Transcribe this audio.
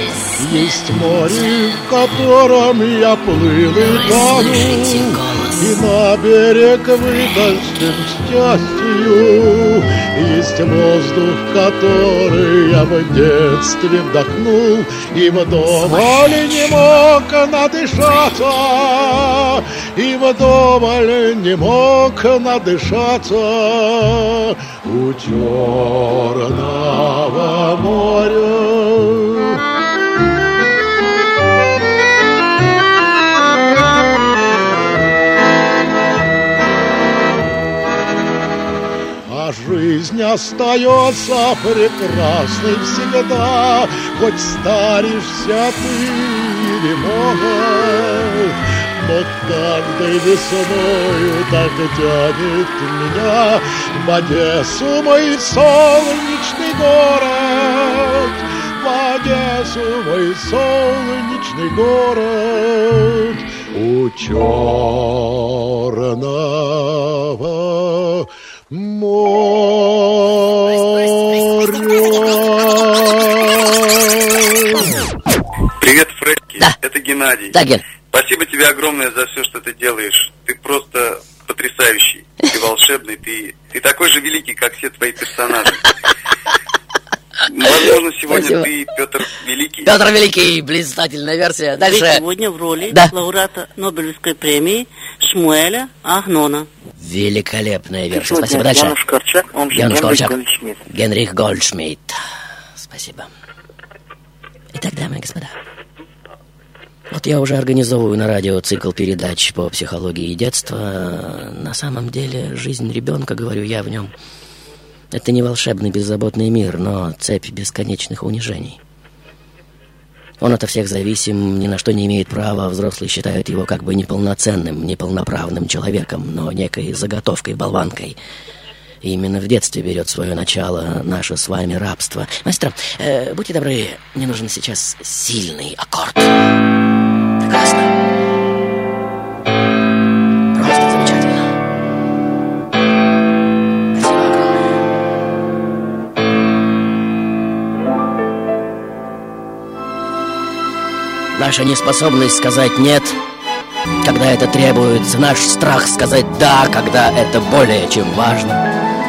Есть море, в котором я плыл и тону, И на берег вытащим счастью. Есть воздух, который я в детстве вдохнул, И вдоволь не мог надышаться, И вдоволь не мог надышаться у Черного моря. Жизнь остается прекрасной всегда, Хоть старишься ты или молод. Но каждой весною так тянет меня В Одессу мой солнечный город В Одессу мой солнечный город У черного моря. Привет, Фредди. Это Геннадий. Да, Ген. Спасибо тебе огромное за все, что ты делаешь. Ты просто потрясающий. Ты волшебный. Ты, ты такой же великий, как все твои персонажи. Возможно, сегодня Спасибо. ты Петр Великий. Петр Великий, блистательная версия. Дальше. Вы сегодня в роли Да. лауреата Нобелевской премии Шмуэля Агнона. Великолепная версия. Сегодня Спасибо. Дальше. Януш Корчак, он же Януш Генрих Корчак. Гольдшмидт. Генрих Гольдшмидт. Спасибо. Итак, дамы и господа. Вот я уже организовываю на радио цикл передач по психологии детства. На самом деле, жизнь ребенка, говорю я в нем, это не волшебный беззаботный мир, но цепь бесконечных унижений. Он ото всех зависим, ни на что не имеет права, взрослые считают его как бы неполноценным, неполноправным человеком, но некой заготовкой, болванкой. И именно в детстве берет свое начало наше с вами рабство. Мастер, э, будьте добры, мне нужен сейчас сильный аккорд. Наша неспособность сказать «нет», когда это требуется, наш страх сказать «да», когда это более чем важно.